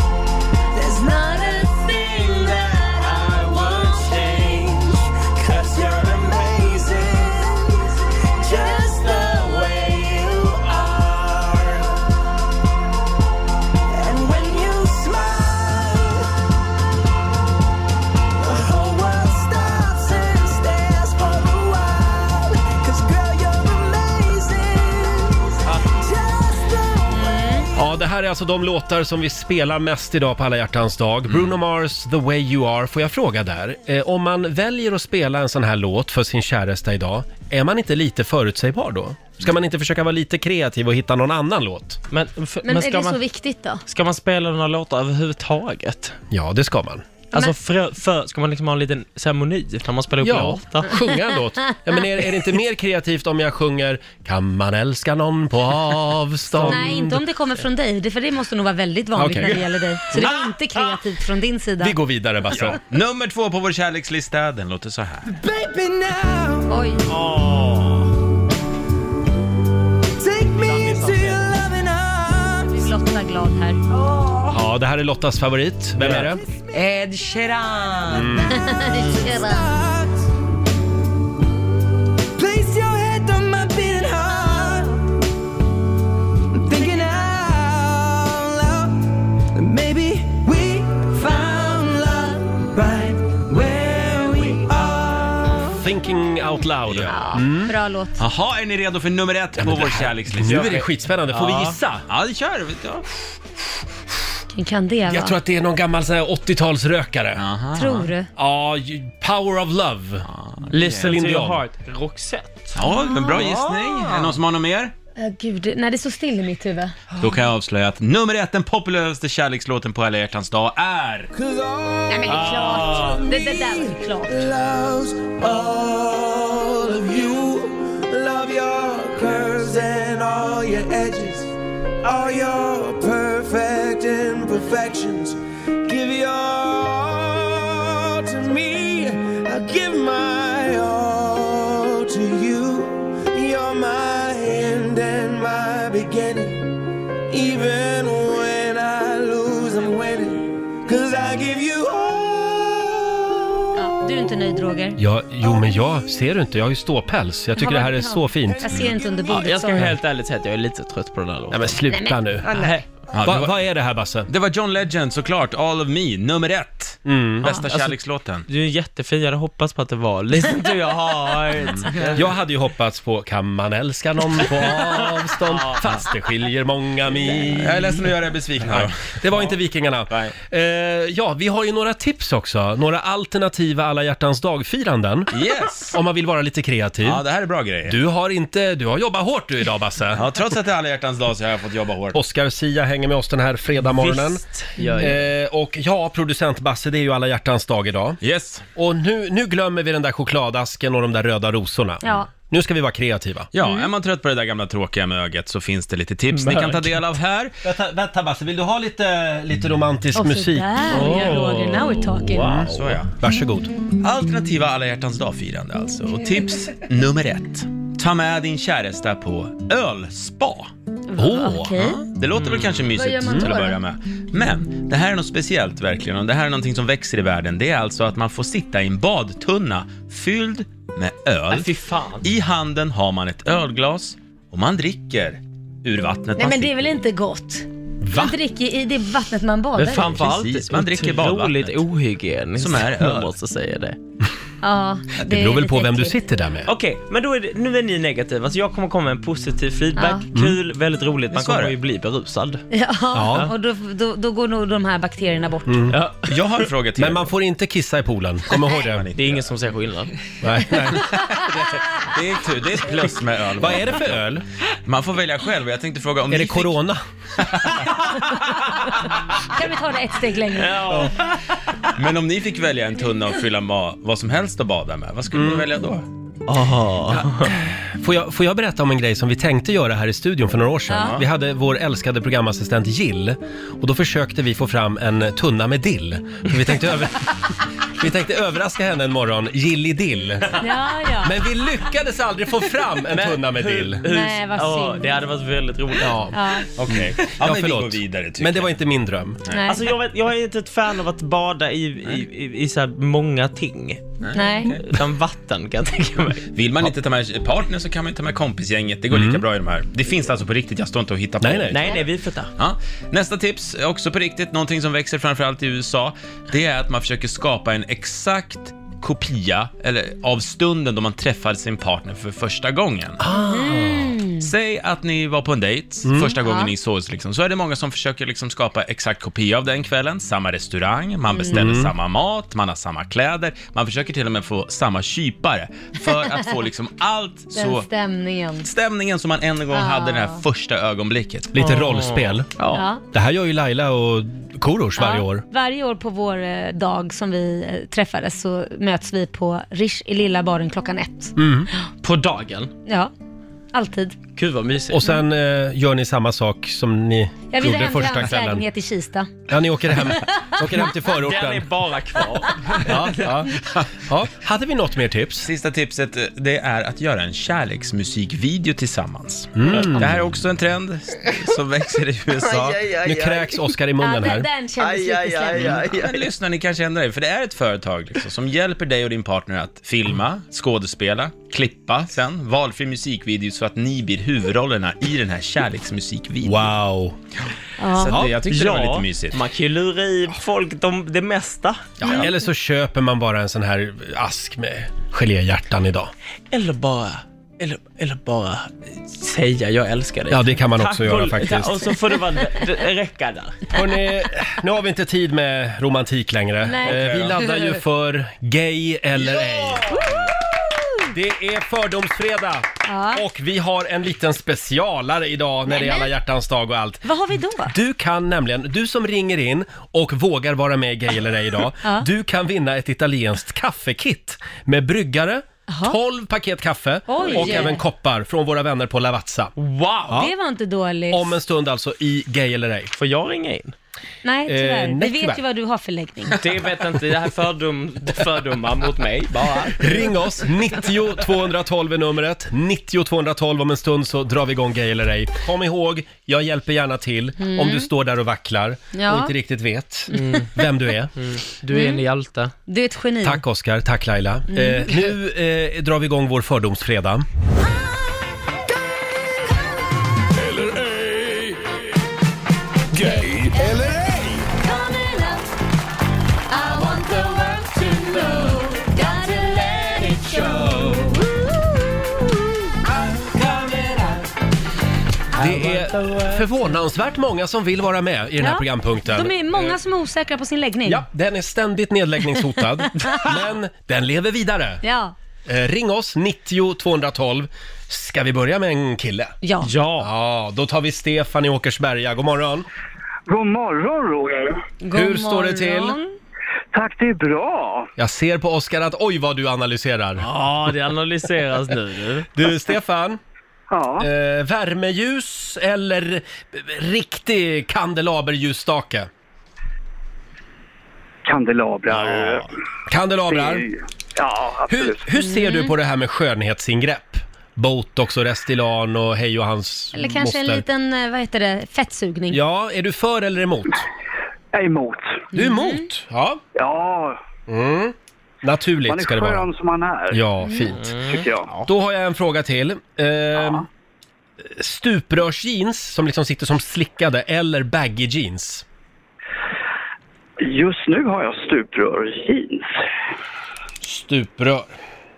not a thing that I won't change. you you're amazing, just the way you are. And when you smile, the whole world stops and stares for a while. 'Cause girl, you're amazing, just the way Ja, det här är alltså de låtar som vi spelar mest idag på Alla hjärtans dag. Mm. Bruno Mars, The Way You Are. Får jag fråga där, eh, om man väljer att spela en sån här låt för sin käresta idag, är man inte lite förutsägbar då? Ska man inte försöka vara lite kreativ och hitta någon annan låt? Men, f- Men, men är ska, det så man, viktigt då? ska man spela några låtar överhuvudtaget? Ja, det ska man. Alltså för, för, ska man liksom ha en liten ceremoni när man spelar upp Ja, låtar? sjunga en låt. Ja, men är, är det inte mer kreativt om jag sjunger “Kan man älska någon på avstånd?” Nej, inte om det kommer från dig. Det- För det måste nog vara väldigt vanligt Okej. Ah! när det gäller dig. Så det är inte kreativt från din sida. Vi går vidare Basse. Ja. Nummer två på vår kärlekslista, den låter så här. Baby now, Oj. take me into your loving arms. Lotta glad här. Ja, det här är Lottas favorit. Vem är det? Ed Sheeran. Mm. Place your head on my beating heart. I'm thinking out loud that maybe we found love right where we are. Thinking out loud. Bra låt. Jaha, är ni redo för nummer ett på vår Nu kärlekslista? är det skitspännande. Får vi gissa? Ja, det kör vi. Ja. Vilken kan det vara? Jag tror att det är någon gammal sån här 80-talsrökare. Ja, Tror du? ju- Power of Love. Listen Celine to your Dion. heart, Roxette. Ja, men bra gissning. Är det någon som har något mer? Äh, gud, det- nej det står still i mitt huvud. Då kan jag avslöja att nummer ett, den populäraste kärlekslåten på alla hjärtans dag är... Nej men det är klart. Det, det där var ju klart. Loves all of you. Love your curves and all your edges. All your perfect imperfections. Give your all to me. I give my all to you. You're my end and my beginning. Even when I lose, I'm winning. Cause I give you all. Ja, du är inte nöjd Roger? Ja, jo men jag ser du inte, jag har ju ståpäls. Jag tycker det här är så fint. Jag ser inte under Ja, bordet. jag ska sorry. helt ärligt säga att jag är lite trött på den här låten. Nej men sluta nu. Nej. Ja, det, Va, var, vad är det här Basse? det var John Legend såklart, All of Me, nummer ett. Mm. Bästa kärlekslåten? Du är jättefin, jag hade hoppats på att det var Listen to your heart. Jag hade ju hoppats på Kan man älska någon Mm. på avstånd fast det skiljer många mil? Jag är ledsen att göra er besvikna. Nej, det var inte Vikingarna. Eh, ja, vi har ju några tips också. Några alternativa alla hjärtans dag-firanden. Yes! Om man vill vara lite kreativ. Ja, det här är bra grejer. Du har inte, du har jobbat hårt du idag Basse. Ja, trots att det är alla hjärtans dag så har jag fått jobba hårt. Oscar Sia hänger med oss den här fredagmorgonen. Visst, gör Eh, och ja, producent Basse, det är ju alla hjärtans dag idag. Yes. Och nu, nu glömmer vi den där chokladasken och de där röda rosorna. Ja. Nu ska vi vara kreativa. Ja, är man trött på det där gamla tråkiga möget så finns det lite tips ni kan ta del av här. Vänta, vänta Basse, vill du ha lite, lite romantisk Och så musik? Mm. där ja, Roger, now we're talking. Mm. Mm, Så ja. Varsågod. Alternativa alla hjärtans dag-firande alltså. Och tips nummer ett. Ta med din käresta på ölspa. Åh! Okej. Mm. Det låter väl kanske Vad gör mysigt man till då att då? börja med. Men det här är något speciellt verkligen och det här är någonting som växer i världen. Det är alltså att man får sitta i en badtunna fylld med öl. Nej, Äh, fy fan. I handen har man ett ölglas och man dricker ur vattnet Nej man men det är sitter väl i. inte gott? Va? Man dricker i det vattnet man badar Men i. framförallt Precis, man dricker otroligt badvattnet. ohygieniskt. Som är öl. Jag måste säga det. Ja, det, Det beror är väl på lite vem du äckligt. sitter där med. Okej, men då är det, nu är ni negativa, så jag kommer komma med en positiv feedback. Mm. Kul, väldigt roligt, man Så är kommer det. ju bli berusad. Ja, Ja. och då, då, då går nog de här bakterierna bort. Mm. Ja. Jag har en fråga till Men er. man får inte kissa i poolen, kom ihåg det. Det är ingen som ser skillnad. Nej, nej. Det är tur, det är plus med öl. Vad är det för öl? Man får välja själv jag tänkte fråga om Är ni det fick- corona? Kan vi ta det ett steg längre? Men om ni fick välja en tunna och fylla med vad som helst att bada med, vad Mm. skulle ni välja då? Får jag, får jag berätta om en grej som vi tänkte göra här i studion för några år sedan? Ja. Vi hade vår älskade programassistent Jill och då försökte vi få fram en tunna med dill. För Vi tänkte, över... vi tänkte överraska henne en morgon, Jill i dill. Ja, ja. Men vi lyckades aldrig få fram en tunna med dill. Nej, vad Ja, synd. det hade varit väldigt roligt. Ja, Ja, Okej, ja, ja men vi går förlåt. vidare tycker Men det var inte min dröm. nej. Alltså jag, vet, jag är inte ett fan av att bada i, i, i, i så här många ting. nej. Utan vatten kan jag tänka mig. jag. Vill man inte ta med partner så kan man ju ta med kompisgänget, det går lika bra i de här. Det finns alltså på riktigt, jag står inte och hittar på. Mm. Nej, nej. Nej, nej, vi får ta. Ja. Nästa tips, också på riktigt, någonting som växer framförallt i USA, det är att man försöker skapa en exakt kopia eller, av stunden då man träffade sin partner för första gången. Ah. Mm. Säg att ni var på en dejt första gången ni sågs, liksom, så är det många som försöker liksom, skapa exakt kopia av den kvällen, samma restaurang, Mm. man beställer samma mat, man har samma kläder, man försöker till och med få samma kypare för att få liksom, allt Den så stämningen. stämningen som man en gång hade det här första ögonblicket. Ah. Lite rollspel. Ja. Det här gör ju Laila och Korosh varje Ja, år. Varje år på vår eh, dag som vi eh, träffades så möts vi på Rish i lilla baren klockan ett. Mm. På dagen. Ja, alltid. Gud vad mysigt. Och sen eh, gör ni samma sak som ni Jag ville gjorde hem till första hans kvällen. lägenhet i Kista. Ja, ni åker hem, åker hem till Den är förorten. bara kvar. Ja, ja. Ja. Hade vi något mer tips? Sista tipset, eh, det är att göra en kärleksmusikvideo tillsammans. Mm. Det här är också en trend som växer i USA. Nu kräks Oscar i Ja, munnen den, här. den kändes lite slemmig. Men lyssna, ni kanske ändrar er, för det är ett företag liksom, som hjälper dig och din partner att filma, skådespela, klippa sen, valfri musikvideo så att ni blir huvudrollerna i den här kärleksmusikvideon. Wow. Så att det, jag tyckte det var Ja, lite mysigt. man kan ju lura i folk de, det mesta. Mm. Ja. Eller så köper man bara en sån här ask med geléhjärtan idag. Eller bara, eller, eller bara säga jag älskar dig. Ja, det kan man också göra och- Och faktiskt. så får det vara, det räcka där. Hörrni, nu har vi inte tid med romantik längre. Nej. Eh, Vi laddar ju för gay eller ej. Det är fördomsfredag Ja. och vi har en liten specialare idag när det är alla hjärtans dag och allt. Vad har vi då? Du kan nämligen, du som ringer in och vågar vara med i Gay eller ej idag, Ja. du kan vinna ett italienskt kaffekit med bryggare, 12 paket kaffe Oj. och även koppar från våra vänner på Lavazza. Wow! Det var inte dåligt. Om en stund alltså i Gay eller ej. Får jag ringa in? Nej, tyvärr. Eh, nej, vi vet tyvärr. ju vad du har för läggning. Det vet inte, det här är fördom, fördomar mot mig bara. Ring oss, 90 212 är numret. 90 212 om en stund så drar vi igång Gay eller ej. Kom ihåg, jag hjälper gärna till om du står där och vacklar Mm. Ja. och inte riktigt vet vem du är. Mm. Du är en hjälte. Du är ett geni. Tack Oskar, tack Laila. Mm. Eh, nu eh, drar vi igång vår fördomsfredag. Eller ej. Gay eller ej. I want Förvånansvärt många som vill vara med i den här Ja, programpunkten. Eh, De är många som är osäkra på sin läggning. Ja, den är ständigt nedläggningshotad, men den lever vidare. Ja. Eh, ring oss, 90 212. Ska vi börja med en kille? Ja. Ja. då tar vi Stefan i Åkersberga. God morgon. God morgon Roger! God Hur står det till? Tack, det är bra! Jag ser på Oskar att oj vad du analyserar. Ja, det analyseras nu. Du, Stefan. Ja. Eh, värmeljus eller eh, riktig kandelaberljusstake? Kandelabrar. Kandelabrar? Det är- Ja, Hur, absolut. hur ser Mm. du på det här med skönhetsingrepp? Botox och Restylane och hej och hans Eller kanske en moster. liten, eh, vad heter det, fettsugning. Ja, är du för eller emot? Jag är emot. Du är Mm. emot? Ja. Ja. Mm. Man Naturligt är ska det vara. skön som man är. Mm. Ja, fint. Tycker jag. Då har jag en fråga till. Eh, Stuprörsjeans som liksom sitter som slickade eller baggy jeans? Just nu har jag stuprör jeans. Stuprör.